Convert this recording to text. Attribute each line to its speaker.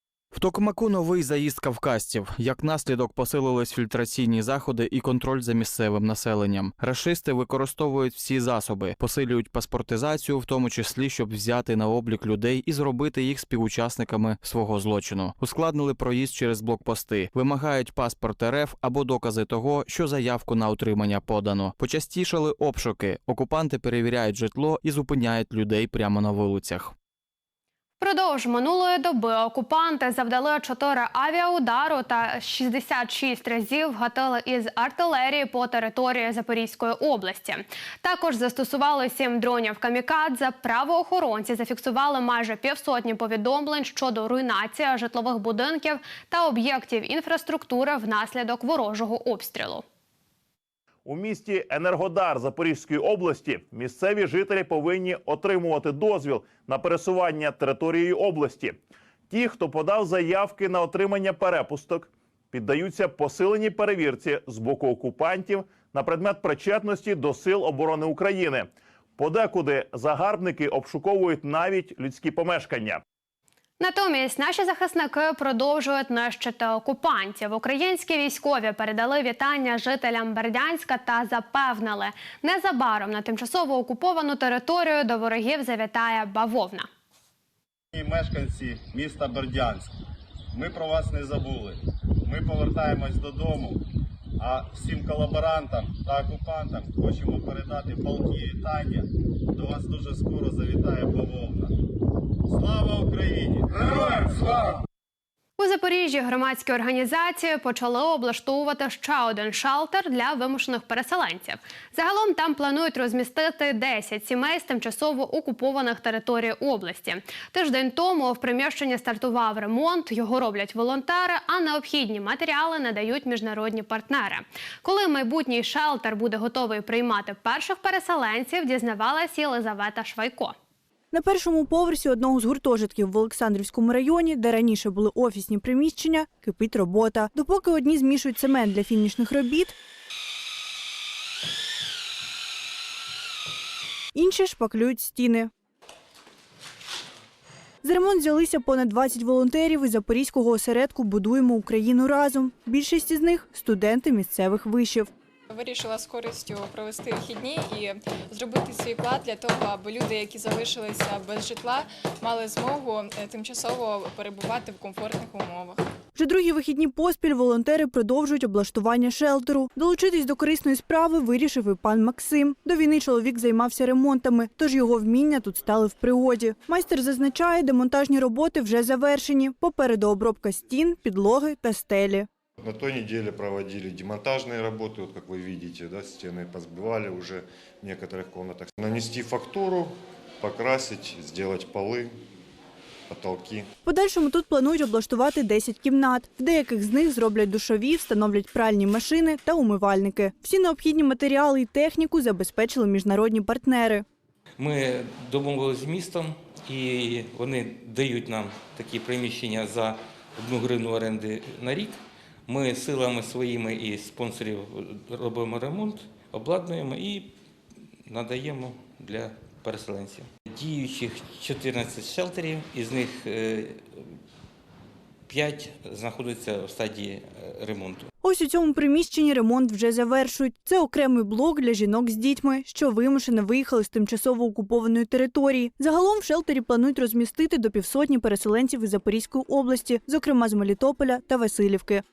Speaker 1: В Токмаку новий заїзд кавказців. Як наслідок посилились фільтраційні заходи і контроль за місцевим населенням. Рашисти використовують всі засоби, посилюють паспортизацію, в тому числі, щоб взяти на облік людей і зробити їх співучасниками свого злочину. Ускладнили проїзд через блокпости, вимагають паспорт РФ або докази того, що заявку на утримання подано. Почастішали обшуки. Окупанти перевіряють житло і зупиняють людей прямо на вулицях.
Speaker 2: Продовж минулої доби окупанти завдали 4 авіаудару та 66 разів гатили із артилерії по території Запорізької області. Також застосували 7 дронів камікадзе. Правоохоронці зафіксували майже півсотні повідомлень щодо руйнації житлових будинків та об'єктів інфраструктури внаслідок ворожого обстрілу.
Speaker 3: У місті Енергодар Запорізької області місцеві жителі повинні отримувати дозвіл на пересування територією області. Ті, хто подав заявки на отримання перепусток, піддаються посиленій перевірці з боку окупантів на предмет причетності до сил оборони України. Подекуди загарбники обшуковують навіть людські помешкання.
Speaker 2: Натомість наші захисники продовжують нищити окупантів. Українські військові передали вітання жителям Бердянська та запевнили, незабаром на тимчасово окуповану територію до ворогів завітає бавовна.
Speaker 4: Мешканці міста Бердянськ. Ми про вас не забули. Ми повертаємось додому. А всім колаборантам та окупантам хочемо передати полки вітання. До вас дуже скоро завітає бавовна. Слава Україні! Героям слава!
Speaker 2: У Запоріжжі громадські організації почали облаштовувати ще один шелтер для вимушених переселенців. Загалом там планують розмістити 10 сімей з тимчасово окупованих територій області. Тиждень тому в приміщенні стартував ремонт. Його роблять волонтери, а необхідні матеріали надають міжнародні партнери. Коли майбутній шелтер буде готовий приймати перших переселенців, дізнавалась Єлизавета Швайко.
Speaker 5: На першому поверсі одного з гуртожитків в Олександрівському районі, де раніше були офісні приміщення, кипить робота. Допоки одні змішують цемент для фінішних робіт, інші шпаклюють стіни. За ремонт взялися понад 20 волонтерів із запорізького осередку Будуємо Україну разом. Більшість із них студенти місцевих вишів.
Speaker 6: Вирішила з користю провести вихідні і зробити свій вклад для того, аби люди, які залишилися без житла, мали змогу е, тимчасово перебувати в комфортних умовах.
Speaker 5: Вже другі вихідні поспіль волонтери продовжують облаштування шелтеру. Долучитись до корисної справи вирішив і пан Максим. До війни чоловік займався ремонтами, тож його вміння тут стали в пригоді. Майстер зазначає, демонтажні роботи вже завершені. Попереду обробка стін, підлоги та стелі.
Speaker 7: На той неделе проводили демонтажные работы, вот как вы видите, да, стены позбивали уже в некоторых комнатах. Нанести фактуру, покрасить, сделать полы, потолки.
Speaker 5: В подальшому тут планують облаштувати 10 кімнат. В деяких з них зроблять душові, встановлять пральні машини та умивальники. Всі необхідні матеріали і техніку забезпечили міжнародні партнери.
Speaker 8: Ми домовилися з містом і вони дають нам такі приміщення за одну гривну оренди на рік. Ми силами своїми і спонсорів робимо ремонт, обладнуємо і надаємо для переселенців. Діючих 14 шелтерів, із них 5 знаходяться в стадії е, ремонту.
Speaker 5: Ось у цьому приміщенні ремонт вже завершують. Це окремий блок для жінок з дітьми, що вимушено виїхали з тимчасово окупованої території. Загалом в шелтері планують розмістити до півсотні переселенців із Запорізької області, зокрема з Мелітополя та Васильівки.